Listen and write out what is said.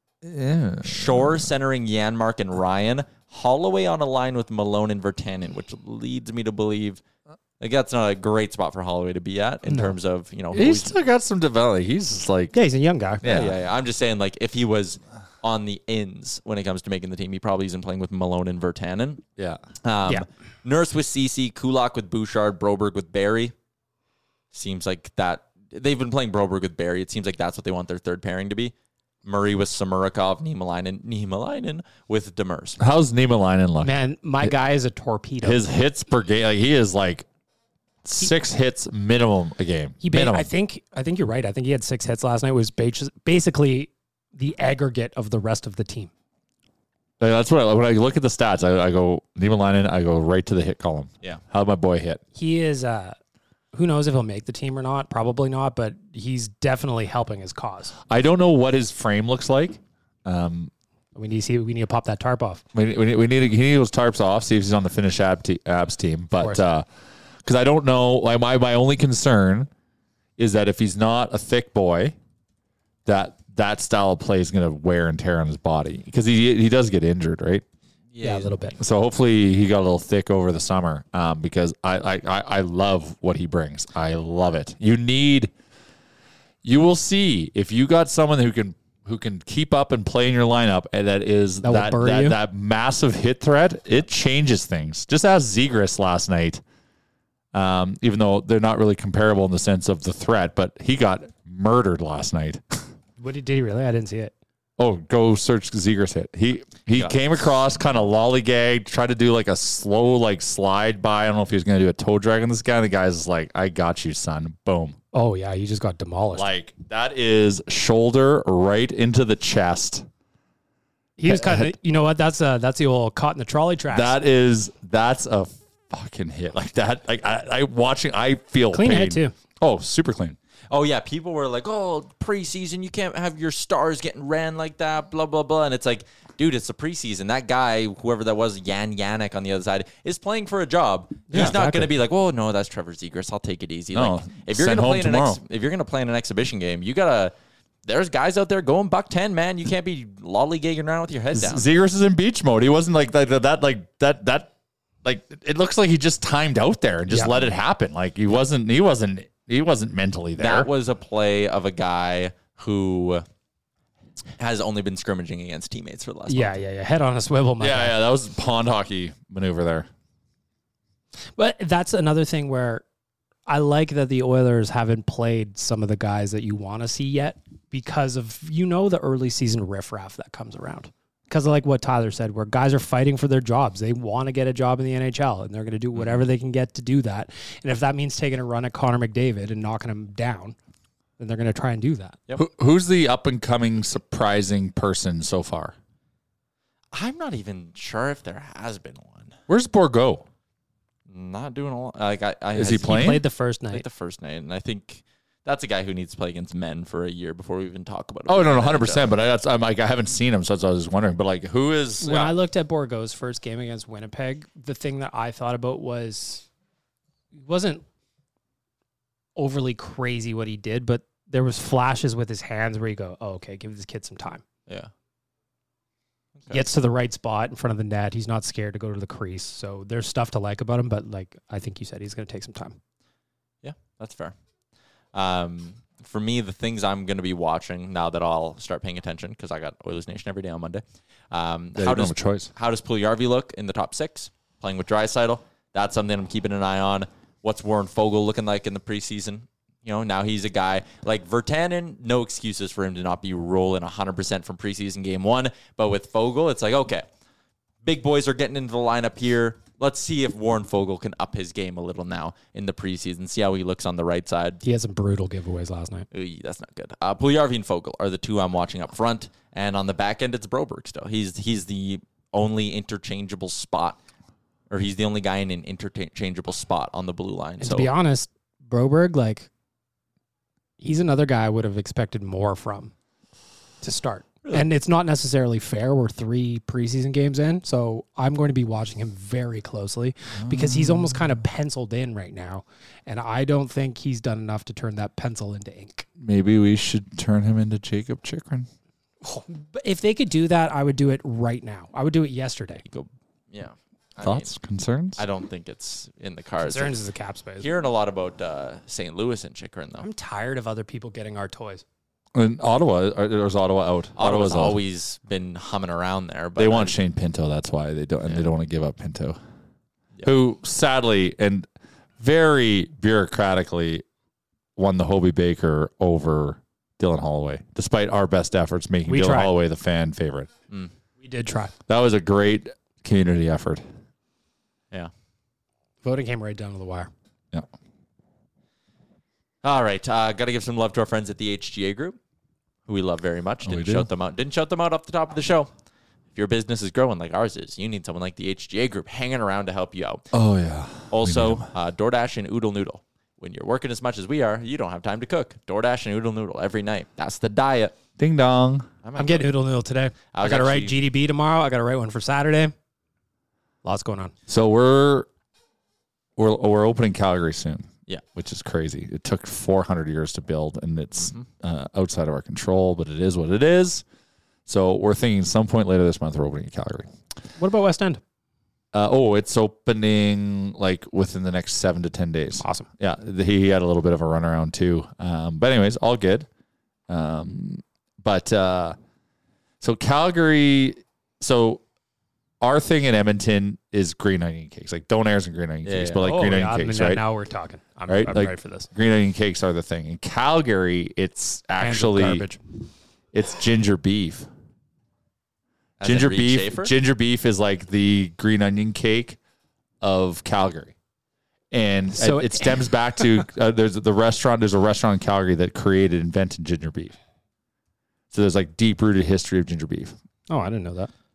Shore centering Yanmark and Ryan. Holloway on a line with Malone and Vertanen, which leads me to believe like that's not a great spot for Holloway to be at in terms of you know who He's he's still got some development. He's just like Yeah, he's a young guy. Yeah. yeah, yeah, yeah. I'm just saying, like, if he was on the ends when it comes to making the team, he probably isn't playing with Malone and Vertanen. yeah. Um, Yeah. Nurse with CC, Kulak with Bouchard, Broberg with Barry. Seems like that they've been playing Broberg with Barry. It seems like that's what they want their third pairing to be. Murray with Samurakov, Niemelainen, Niemelainen with Demers. How's Niemelainen look? Man, my guy is a torpedo. His hits per game, like he is like six hits minimum a game. he ba- minimum. I think I think you're right. I think he had six hits last night. It was ba- basically the aggregate of the rest of the team. Like, that's what I, when I look at the stats, I, I go Niemelainen, I go right to the hit column. Yeah. How'd my boy hit? He is uh who knows if he'll make the team or not? Probably not, but he's definitely helping his cause. I don't know what his frame looks like. Um, We need to see we need to pop that tarp off. we, we, we need to, he needs those tarps off. See if he's on the Finnish ab te- abs team, but course. because I don't know, like my my only concern is that if he's not a thick boy, that that style of play is going to wear and tear on his body because he he does get injured, right? Yeah, a little bit. So hopefully he got a little thick over the summer um, because I, I, I, I love what he brings. I love it. You need, you will see if you got someone who can who can keep up and play in your lineup and that is That that will that, bury that, you. massive hit threat. It changes things. Just ask Zegris last night. Um, even though they're not really comparable in the sense of the threat, but he got murdered last night. What did, did he really? I didn't see it. Oh, go search Zegers hit. He he Yeah. came across kind of lollygagged, tried to do like a slow like slide by. I don't know if he was gonna do a toe drag on this guy. The guy's just like, I got you, son. Boom. Oh yeah, he just got demolished. Like that is shoulder right into the chest. he was kind of you know what? That's uh that's the old caught in the trolley tracks. That is that's a fucking hit. Like that. Like I, I watching. I feel Clean pain. hit, too. Oh, super clean. Oh yeah, people were like, "Oh, preseason, you can't have your stars getting ran like that." Blah blah blah, and it's like, dude, it's the preseason. That guy, whoever that was, Yan Yannick on the other side, is playing for a job. He's not exactly. going to be like, "Oh no, that's Trevor Zegers. I'll take it easy." No, like, if you're Oh, going send to play home in an ex- tomorrow. if you're going to play in an exhibition game, you gotta. There's guys out there going buck ten, man. You can't be lollygagging around with your head down. Zegers is in beach mode. He wasn't like that. That, that like that that like it looks like he just timed out there and just Yeah. let it happen. Like he wasn't. He wasn't. He wasn't mentally there. That was a play of a guy who has only been scrimmaging against teammates for the last. yeah, yeah, yeah. Head on a swivel, my guy. yeah, yeah. That was pond hockey maneuver there. But that's another thing where I like that the Oilers haven't played some of the guys that you want to see yet because of you know the early season riffraff that comes around. Because of like what Tyler said, where guys are fighting for their jobs. They want to get a job in the NHL and they're going to do whatever they can get to do that. And if that means taking a run at Connor McDavid and knocking him down, then they're going to try and do that. Who, who's the up and coming surprising person so far? I'm not even sure if there has been one. Where's Borgo? Not doing a lot. Like I, I Is I he see- playing? Played the first Like night. the first night, and I think that's a guy who needs to play against men for a year before we even talk about it. Oh no, no, hundred percent. But I, that's, I'm like I haven't seen him, so that's what I was wondering. But like, who is? when yeah. I looked at Borgo's first game against Winnipeg, the thing that I thought about was it wasn't overly crazy what he did, but there was flashes with his hands where you go, oh, okay, give this kid some time. Yeah, He Gets to the right spot in front of the net. He's not scared to go to the crease. So there's stuff to like about him, but like I think you said, he's going to take some time. yeah, that's fair. Um, for me, the things I'm going to be watching now that I'll start paying attention because I got Oilers Nation every day on Monday. Um, Yeah, you how don't does have a choice. how does Puljujarvi look in the top six playing with Drysital? That's something I'm keeping an eye on. What's Warren Fogle looking like in the preseason? You know, now he's a guy like Vertanen. No excuses for him to not be rolling 100% from preseason game one. But with Fogle, it's like okay, big boys are getting into the lineup here. Let's see if Warren Fogle can up his game a little now in the preseason. See how he looks on the right side. He had some brutal giveaways last night. Ooh, that's not good. Uh, Puljujarvi and Fogel are the two I'm watching up front, and on the back end, it's Broberg still. He's he's the only interchangeable spot, or he's the only guy in an interchangeable spot on the blue line. And so to be honest, Broberg, like, he's another guy I would have expected more from to start. And it's not necessarily fair. We're three preseason games in, so I'm going to be watching him very closely because he's almost kind of penciled in right now, and I don't think he's done enough to turn that pencil into ink. Maybe we should turn him into Jacob Chikrin. But if they could do that, I would do it right now. I would do it yesterday. Yeah. I mean, Thoughts, concerns? I don't think it's in the cards. Concerns is the cap space. Hearing a lot about uh, St. Louis and Chikrin though. I'm tired of other people getting our toys. And Ottawa, or, or is Ottawa out? Ottawa's out. always been humming around there, but They want I'm- Shane Pinto. That's why they don't. And they don't want to give up Pinto, who sadly and very bureaucratically won the Hobie Baker over Dylan Holloway, despite our best efforts making We Dylan tried. Holloway the fan favorite. We did try. That was a great community effort. Yeah. Voting came right down to the wire. Yeah. All right, uh, got to give some love to our friends at the HGA Group, who we love very much. Didn't do. shout them out. Didn't shout them out off the top of the show. If your business is growing like ours is, you need someone like the HGA Group hanging around to help you out. Oh yeah. Also, uh, DoorDash and Oodle Noodle. When you're working as much as we are, you don't have time to cook. DoorDash and Oodle Noodle every night. That's the diet. Ding dong. I'm getting oodle noodle today. I I, was got to write actually- GDB tomorrow. I got to write one for Saturday. Lots going on. So we're we're we're opening Calgary soon. Yeah. which is crazy. It took 400 years to build, and it's uh, outside of our control, but it is what it is. So we're thinking some point later this month we're opening in Calgary. What about West End? Uh, oh, it's opening like within the next seven to ten days. Awesome. Yeah, th- he had a little bit of a runaround too. Um, but anyways, all good. Um, but uh, so Calgary, so our thing in Edmonton is green onion cakes, like donairs and green onion Yeah, cakes, yeah. but like Oh, green onion I mean, cakes, now- right? Now we're talking. I'm, Right? I'm Like- ready for this. Green onion cakes are the thing. In Calgary, it's Hands of actually garbage. it's ginger beef. As in Ginger Reed beef. Schaefer? Ginger beef is like the green onion cake of Calgary, and So- it, it stems back to uh, there's the restaurant. There's a restaurant in Calgary that created invented ginger beef. So there's like deep rooted history of ginger beef. Oh, I didn't know that.